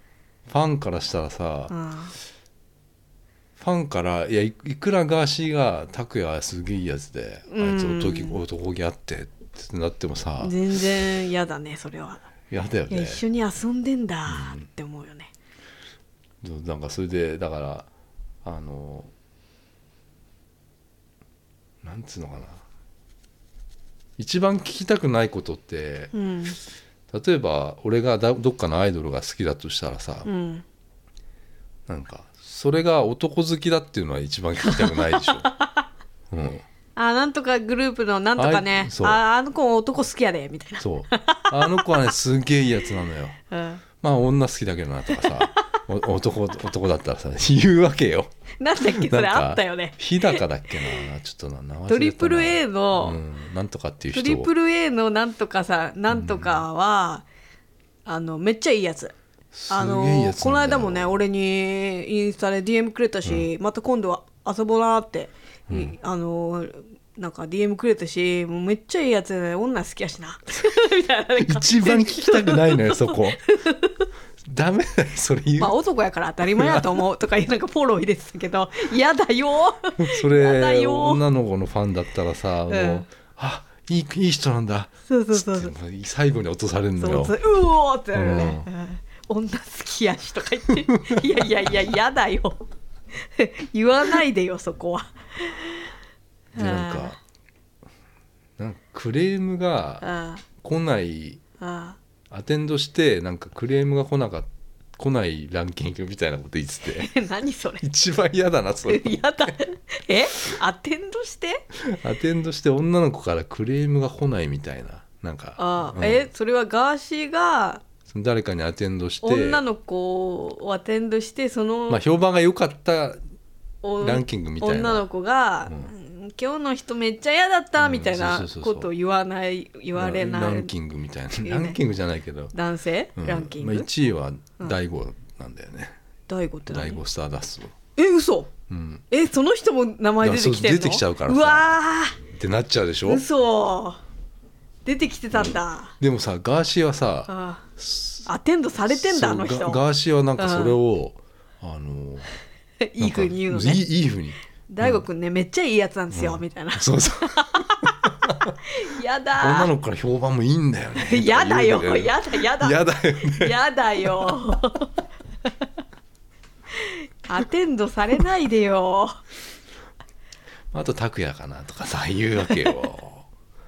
ァンからしたらさああファンからいやいいくらガーシーが拓也はすげえいいやつであいつ男男気あってってなってもあさ全然嫌だねそれは、やだよいやね一緒に遊んでんだって思うよね、なんかそれでだからあのなんつうのかな一番聞きたくないことってうん例えば俺がだどっかのアイドルが好きだとしたらさ、うんなんかそれが男好きだっていうのは一番聞きたくない でしょ、うん、あなんとかグループのなんとかねあそうああの子男好きやでみたいそうあの子はねすげえいいやつなのよな、うん、まあ女好きだけどなとかさお男男だったらさ言うわけよ なんだっけそれあったよね日高だっけなちょっとな名前忘れたなトリプル A のうん、なんとかっていうト人リプル A のなんとかさなんとかは、あのめっちゃいいやつあのすげえいいやつこのなんだ間よもね俺にインスタで DM くれたし、また今度は遊ぼうなって、いあのなんか DM くれたしもうめっちゃいいやつで女好きやし なみたいなね一番聞きたくないのよそ こダメだよそれ言う、まあ男やから当たり前やと思うとかいうなんかフォロー入れてたけど嫌だよ そやだれよ女の子のファンだったらさ、んもうあいいいい人なんだそうそうそうつってもう最後に落とされるのそうよそううおーってなるね、うん女好きやしとか言っていやいやいや嫌だよ 言わないでよそこはでなんかなんかクレームがあ来ないああ アテンドしてなんかクレームが来なかっ来ないランキングみたいなこと言って てあ何それ一番嫌だなそれ嫌だえアテンドしてアテンドして女の子からクレームが来ないみたいななんかああ、うんえそれはガーシーがその誰かにアテンドして女の子をアテンドしてその、まあ、評判が良かったおランキングみたいな女の子が、ううん今日の人めっちゃ嫌だった」みたいうんそなうそうそうそうことを言わない言われラなンいキングみたいねなランキングじゃないけど、男性、うんランキンまあ、グ1位は大悟なんだよね、大悟って大何悟スターダスト、え嘘うん、えその人も名前出てきてんのいやそう出てきちゃうからさうわってなっちゃうでしーょ嘘出てきてたんだ、でもさガーシーはさあアテンドされてんだあそうのガ人ガーシーはなんかそれを、あの いいふうに言うのなんかねいいいいふうに大悟くんねめっちゃいいやつなんですよ、みたいな そうそうや女だの子から評判もいいんだよーね やだよとか言うんやだやだやだよね やだよ アテンドされないでよあと拓也かなとかさ言うわけ よ